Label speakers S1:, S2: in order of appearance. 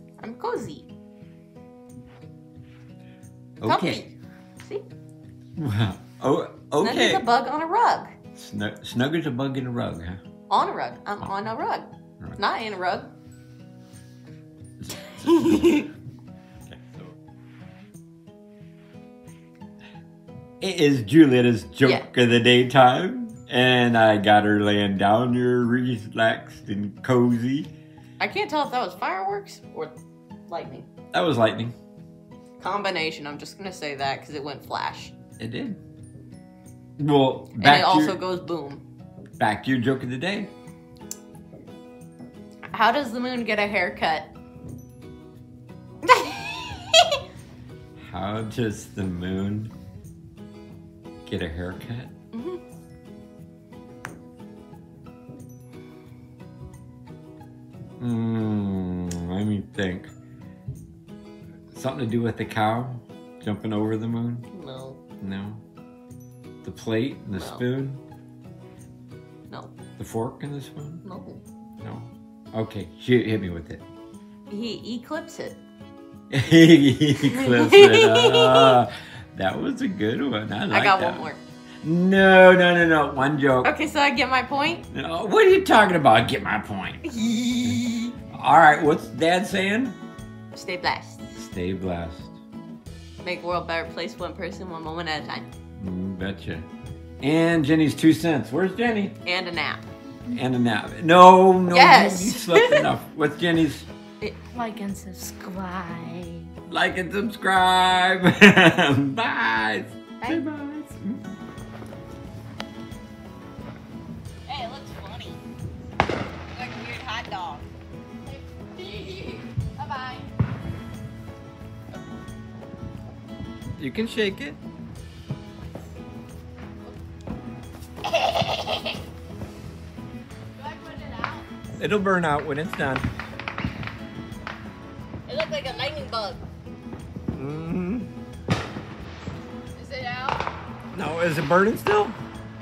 S1: I'm cozy.
S2: Okay.
S1: Comfy. See?
S2: Wow. Oh, okay.
S1: a bug on a rug.
S2: Snug, snug as a bug in a rug, huh?
S1: On a rug. I'm on a rug.
S2: Right.
S1: Not in a rug.
S2: Okay, so. It is Julietta's joke of the daytime, and I got her laying down here relaxed and cozy.
S1: I can't tell if that was fireworks or lightning.
S2: That was lightning.
S1: Combination. I'm just gonna say that because it went flash.
S2: It did. Well,
S1: And it also
S2: your,
S1: goes boom.
S2: back to your joke of the day.
S1: How does the moon get a haircut?
S2: How does the moon get a haircut? Hmm, let me think. Something to do with the cow jumping over the moon?
S1: No.
S2: No. The plate and the
S1: No.
S2: spoon?
S1: No.
S2: The fork and the spoon?
S1: No.
S2: No. Okay, shoot, hit me with it.
S1: He eclipsed it.
S2: he clips it. Ah, that was a good one. I like
S1: I got
S2: that.
S1: one more.
S2: No, no, no, no. One joke.
S1: Okay, so I get my point.
S2: No, what are you talking about? Get my point. All right, what's Dad saying?
S1: Stay blessed.
S2: Stay blessed.
S1: Make world a better place one person, one moment at a time.
S2: Mm, betcha. And Jenny's two cents. Where's Jenny?
S1: And a nap.
S2: And a nap. No, no,
S1: Yes.
S2: you slept enough. What's Jenny's?
S3: Like and subscribe.
S2: Like and subscribe. bye. Say
S1: bye.
S2: You can shake it.
S1: Do I put it out?
S2: It'll burn out when it's done.
S1: It looks like a lightning bug.
S2: hmm
S1: Is it out?
S2: No, is it burning still?